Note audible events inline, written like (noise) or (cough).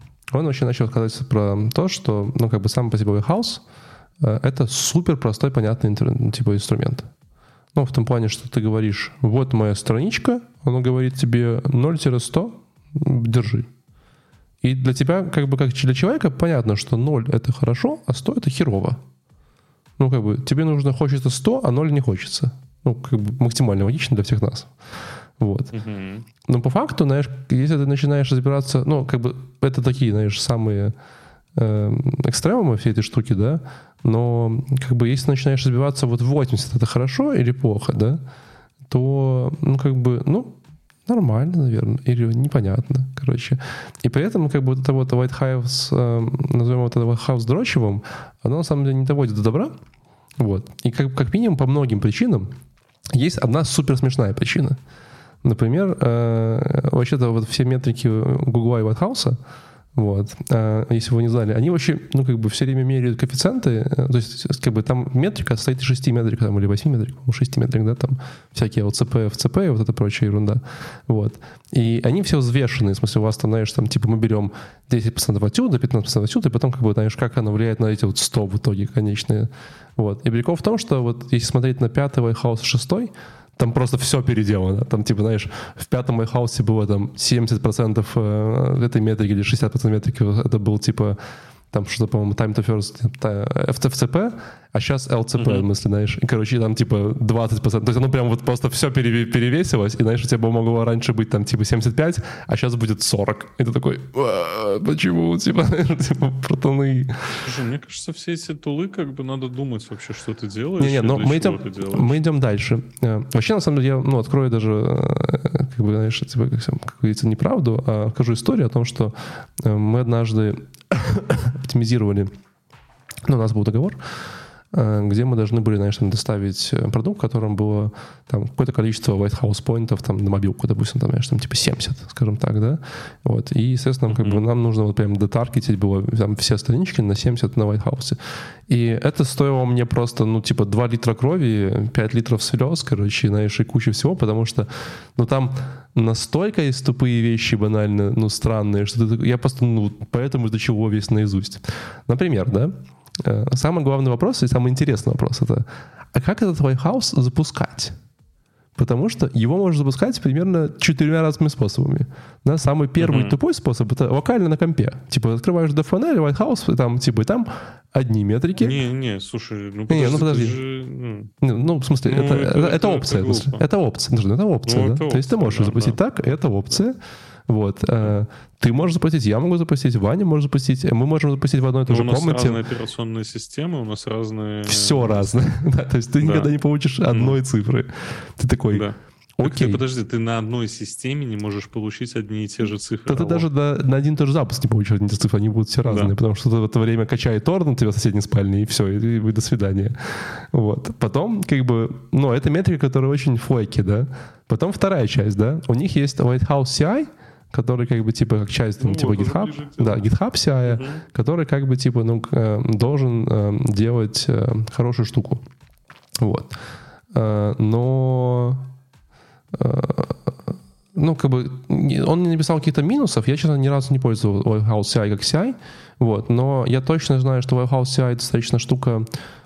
Он вообще начал сказать про то, что, ну, как бы сам по себе Warehouse э, это супер простой, понятный типа инструмент. Ну, в том плане, что ты говоришь, вот моя страничка, он говорит тебе 0-100, держи. И для тебя, как бы как для человека, понятно, что 0 это хорошо, а 100 это херово. Ну, как бы тебе нужно, хочется 100, а 0 не хочется. Ну, как бы максимально логично для всех нас. Вот. Мгм. Но по факту, знаешь, если ты начинаешь разбираться, ну, как бы это такие, знаешь, самые э, экстремумы всей этой штуки, да, но как бы если начинаешь разбиваться вот в 80 это хорошо или плохо, да, то, ну, как бы, ну, нормально, наверное, или непонятно, короче. И поэтому, как бы, вот это вот White House, э, назовем вот это White House дрочевым, оно на самом деле не доводит до добра, вот. И как, как минимум по многим причинам есть одна супер смешная причина. Например, э, вообще-то вот все метрики Google и House, вот, э, если вы не знали, они вообще, ну, как бы все время меряют коэффициенты, э, то есть, как бы там метрика состоит из 6 метрик, там, или 8 метрик, по-моему, 6 метрик, да, там всякие ОЦП, ФЦП и вот эта прочая ерунда, вот. И они все взвешены, в смысле, у вас там, знаешь, там, типа, мы берем 10% отсюда, 15% отсюда, и потом, как бы, знаешь, как оно влияет на эти вот 100 в итоге конечные, вот. И прикол в том, что вот если смотреть на пятый White House, шестой, там просто все переделано. Там, типа, знаешь, в пятом Майхаусе было там 70% э, этой метрики или 60% метрики, это был, типа, там что-то, по-моему, time to first, FCP, а сейчас LCP, в смысле, знаешь. И, короче, там, типа, 20%. То есть оно прям вот просто все перевесилось, и, знаешь, у тебя могло раньше быть там, типа, 75, а сейчас будет 40. И ты такой, «А, почему, (laughs) типа, типа, протоны. Слушай, мне кажется, все эти тулы, как бы надо думать вообще, что ты делаешь. Не-не, но для мы идем, мы идем дальше. Э, Вообще, на самом деле, я ну, открою даже, э, как бы, знаешь, типа, как говорится, неправду, а скажу историю о том, что э, мы однажды оптимизировали, ну, у нас был договор, где мы должны были, знаешь, там, доставить э, продукт, в котором было там какое-то количество White House поинтов там на мобилку, допустим, там, знаешь, там типа 70, скажем так, да, вот, и, естественно, как бы нам нужно вот прям дотаргетить было там все странички на 70 на White House. И это стоило мне просто, ну, типа 2 литра крови, 5 литров слез, короче, знаешь, и куча всего, потому что, ну, там настолько есть тупые вещи банально, ну, странные, что ты, я просто, ну, поэтому изучил его весь наизусть. Например, да, э, самый главный вопрос и самый интересный вопрос это, а как этот White House запускать? Потому что его можно запускать примерно четырьмя разными способами. Да, самый первый Мгм. тупой способ это локально на компе. Типа открываешь DFN или White House, и там, типа, и там одни метрики. Не, не, слушай, ну Не, ну, подожди, подожди. же, ну, Ну, в смысле, Ну, это, это- это, это это- опция. это смысле. глупо. это опция. Подожди, это опция, Ну, да? это То есть ты опция, можешь да, запустить да. так, это опция. Вот. э, Ты можешь запустить, я могу запустить, Ваня может запустить, мы можем запустить в одной и той ну, же у нас комнате. разные операционные системы, у нас разные... Все разное. (laughs) Да, то есть ты Да. никогда не получишь одной цифры. Ты такой, Да. Так ты, окей. подожди, ты на одной системе не можешь получить одни и те же цифры. Да ты Алло. даже на, на один и тот же запуск не получишь одни цифры, они будут все разные, Да. потому что ты в это время качает торрент у тебя в соседней спальне, и все, и, и до свидания. Вот. Потом, как бы, ну, это метрика, которая очень флейки, да. Потом вторая часть, да. У них есть White House CI, который как бы типа как часть, там, Ну типа вот, GitHub, да. GitHub CI, Мгм. который как бы типа, ну, э, должен э, делать э, хорошую штуку. Вот. Но ну, как бы, он не написал каких-то минусов. Я, честно, ни разу не пользовал Warehouse CI как CI. Вот, но я точно знаю, что Warehouse CI достаточно штука